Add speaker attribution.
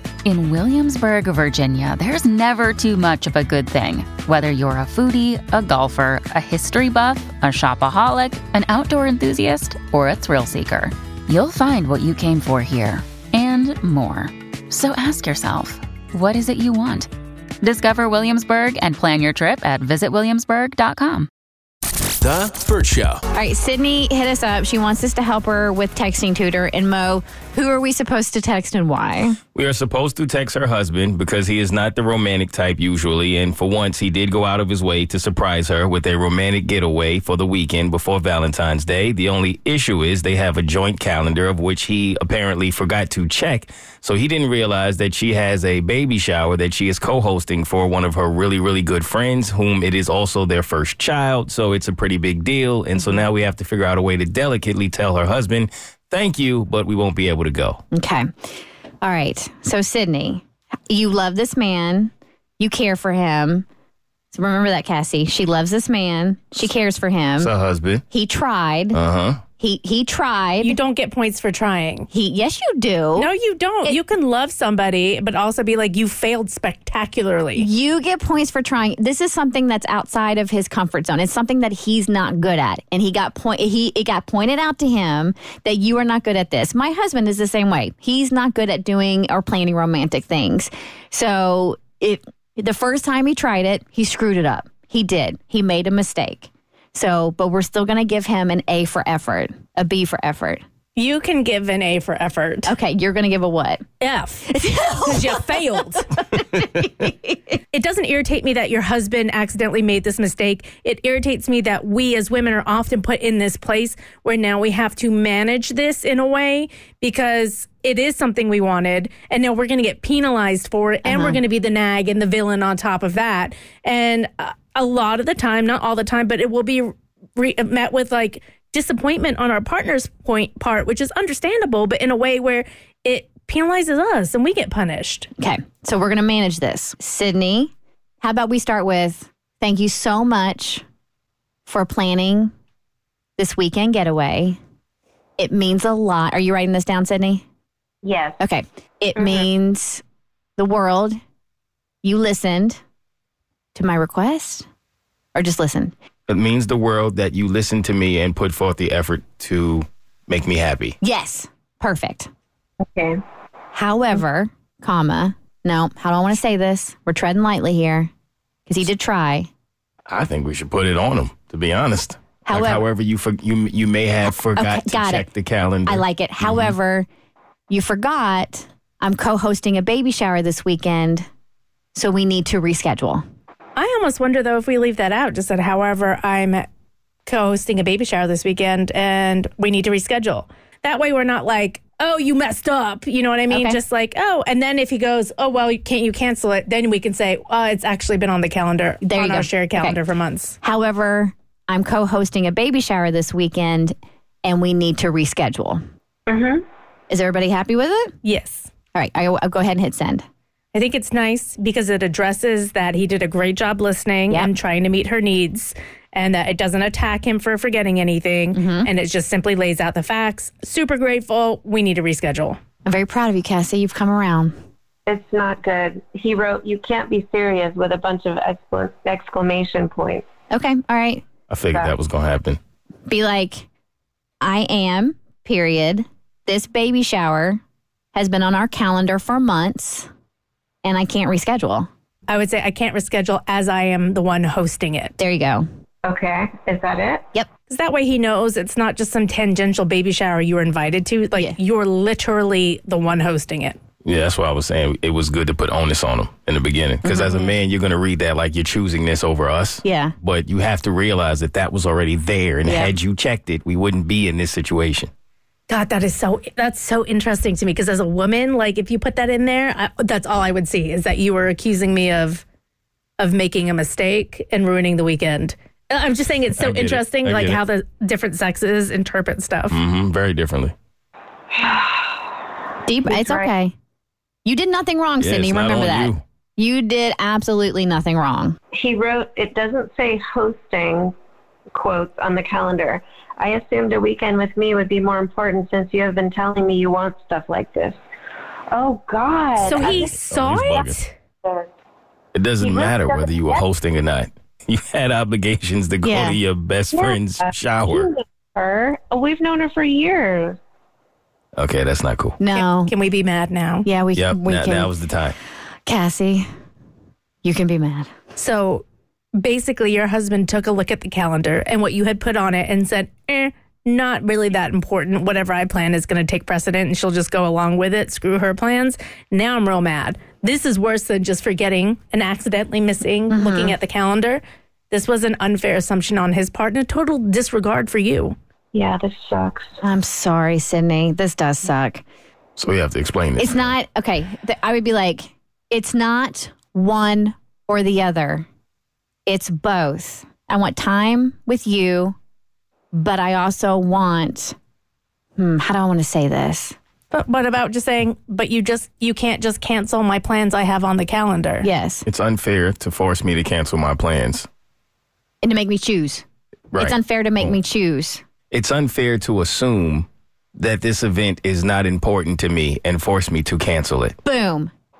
Speaker 1: In Williamsburg, Virginia, there's never too much of a good thing. Whether you're a foodie, a golfer, a history buff, a shopaholic, an outdoor enthusiast, or a thrill seeker, you'll find what you came for here and more. So ask yourself, what is it you want? Discover Williamsburg and plan your trip at visitwilliamsburg.com.
Speaker 2: The Burt Show.
Speaker 3: All right, Sydney hit us up. She wants us to help her with texting tutor. And Mo, who are we supposed to text and why?
Speaker 4: We are supposed to text her husband because he is not the romantic type usually, and for once he did go out of his way to surprise her with a romantic getaway for the weekend before Valentine's Day. The only issue is they have a joint calendar of which he apparently forgot to check, so he didn't realize that she has a baby shower that she is co-hosting for one of her really really good friends whom it is also their first child, so it's a pretty big deal, and so now we have to figure out a way to delicately tell her husband, "Thank you, but we won't be able to go."
Speaker 3: Okay. All right. So, Sydney, you love this man, you care for him. So remember that, Cassie. She loves this man, she cares for him.
Speaker 4: It's her husband.
Speaker 3: he tried.
Speaker 4: Uh-huh.
Speaker 3: He he tried.
Speaker 5: You don't get points for trying.
Speaker 3: he yes, you do.
Speaker 5: No, you don't. you can love somebody, but also be like, you failed spectacularly.
Speaker 3: You get points for trying. This is something that's outside of his comfort zone. It's something that he's not good at, and he got point. He it got pointed out to him that you are not good at this. My husband is the same way. He's not good at doing or planning romantic things. So if the first time he tried it, he screwed it up. He did. He made a mistake. So, but we're still going to give him an A for effort, a B for effort.
Speaker 5: You can give an A for effort.
Speaker 3: Okay, you're going to give a what?
Speaker 5: F. Because you failed. it doesn't irritate me that your husband accidentally made this mistake. It irritates me that we as women are often put in this place where now we have to manage this in a way because it is something we wanted. And now we're going to get penalized for it. And we're going to be the nag and the villain on top of that. And uh, a lot of the time, not all the time, but it will be re- met with like disappointment on our partner's point part, which is understandable, but in a way where it penalizes us and we get punished.
Speaker 3: Okay, so we're going to manage this. Sydney, how about we start with thank you so much for planning this weekend getaway. It means a lot. Are you writing this down, Sydney?
Speaker 6: Yes. Mm-hmm.
Speaker 3: Okay. It means the world. You listened to my request or just listen.
Speaker 4: It means the world that you listen to me and put forth the effort to make me happy.
Speaker 3: Yes. Perfect.
Speaker 6: Okay.
Speaker 3: However, comma, no, I don't want to say this. We're treading lightly here because he did try.
Speaker 4: I think we should put it on them, to be honest. Like,
Speaker 3: However-
Speaker 4: however you for, you you may have forgot to
Speaker 3: got
Speaker 4: check
Speaker 3: it.
Speaker 4: the calendar.
Speaker 3: I like it. However, you forgot I'm co hosting a baby shower this weekend, so we need to reschedule.
Speaker 5: I almost wonder though if we leave that out, just that however I'm co hosting a baby shower this weekend and we need to reschedule. That way we're not like, oh, you messed up. You know what I mean?
Speaker 3: Okay.
Speaker 5: Just like, oh, and then if he goes, oh, well, you- can't you cancel it? Then we can say, oh, it's actually been on the calendar,
Speaker 3: There you
Speaker 5: on
Speaker 3: go.
Speaker 5: our shared
Speaker 3: Okay.
Speaker 5: calendar for months.
Speaker 3: However, I'm co hosting a baby shower this weekend, and we need to reschedule.
Speaker 6: Mhm.
Speaker 3: Is everybody happy with it?
Speaker 5: Yes.
Speaker 3: All right, I, will go ahead and hit send.
Speaker 5: I think it's nice because it addresses that he did a great job listening
Speaker 3: Yep.
Speaker 5: and trying to meet her needs and that it doesn't attack him for forgetting anything
Speaker 3: Mm-hmm.
Speaker 5: and it just simply lays out the facts. Super grateful. We need to reschedule.
Speaker 3: I'm very proud of you, Cassie. You've come around.
Speaker 6: It's not good. He wrote, "You can't be serious" with a bunch of excla- exclamation points.
Speaker 3: Okay, all right.
Speaker 4: I figured that was gonna happen.
Speaker 3: be like, I am, period. This baby shower has been on our calendar for months and I can't reschedule.
Speaker 5: I would say I can't reschedule as I am the one hosting it.
Speaker 3: There you go.
Speaker 6: Okay. Is that it?
Speaker 5: Because that way he knows it's not just some tangential baby shower you were invited to. Like
Speaker 3: Yeah.
Speaker 5: you're literally the one hosting it.
Speaker 4: Yeah, that's why I was saying it was good to put onus on them in the beginning. Because as a man, you're gonna read that like you're choosing this over us.
Speaker 3: Mm-hmm. Yeah.
Speaker 4: But you have to realize that that was already there, and
Speaker 3: Yeah.
Speaker 4: had you checked it, we wouldn't be in this situation.
Speaker 5: God, that is so that's so interesting to me because as a woman, like if you put that in there, I, that's all I would see is that you were accusing me of of making a mistake and ruining the weekend. Uh, I'm just saying it's
Speaker 4: I
Speaker 5: so
Speaker 4: get it.
Speaker 5: interesting
Speaker 4: I
Speaker 5: like
Speaker 4: get it.
Speaker 5: how the different sexes interpret stuff.
Speaker 4: hmm very differently.
Speaker 3: Deep. It's
Speaker 6: right.
Speaker 3: okay. You did nothing wrong,
Speaker 4: Yeah,
Speaker 3: Sydney.
Speaker 4: it's not
Speaker 3: Remember
Speaker 4: on
Speaker 3: that.
Speaker 4: you.
Speaker 3: You did absolutely nothing wrong.
Speaker 6: He wrote, "It doesn't say hosting quotes on the calendar. I assumed a weekend with me would be more important since you have been telling me you want stuff like this. Oh, God.
Speaker 5: So
Speaker 6: I
Speaker 5: he
Speaker 6: just-
Speaker 5: saw
Speaker 4: Oh, he's
Speaker 5: it?
Speaker 4: It doesn't
Speaker 6: He really
Speaker 4: matter
Speaker 6: doesn't
Speaker 4: whether you were
Speaker 6: get-
Speaker 4: hosting or not. You had obligations to go
Speaker 3: Yeah.
Speaker 4: to your best
Speaker 6: Yeah.
Speaker 4: friend's
Speaker 6: You
Speaker 4: shower.
Speaker 6: know her. We've known her for years.
Speaker 4: Okay, that's not cool.
Speaker 3: No.
Speaker 5: Can we be mad now?
Speaker 3: Yeah, we,
Speaker 4: Yep,
Speaker 3: we
Speaker 4: now,
Speaker 3: can.
Speaker 4: that was the time.
Speaker 3: Cassie, you can be mad.
Speaker 5: So basically, your husband took a look at the calendar and what you had put on it and said, eh, not really that important. Whatever I plan is going to take precedent and she'll just go along with it. Screw her plans. Now I'm real mad. This is worse than just forgetting and accidentally missing looking at the calendar. This was an unfair assumption on his part and a total disregard for you.
Speaker 6: Yeah, this sucks.
Speaker 3: I'm sorry, Sydney. This does suck.
Speaker 4: So we have to explain this.
Speaker 3: It's not okay. th- I would be like, it's not one or the other. It's both. I want time with you, but I also want. Hmm, how do I want to say this?
Speaker 5: But what about just saying, but you just, you can't just cancel my plans I have on the calendar?
Speaker 3: Yes,
Speaker 4: It's unfair to force me to cancel my plans.
Speaker 3: and to make me choose.
Speaker 4: Right. Mm.
Speaker 3: It's unfair to make me choose.
Speaker 4: it's unfair to assume that this event is not important to me and force me to cancel it.
Speaker 3: Boom.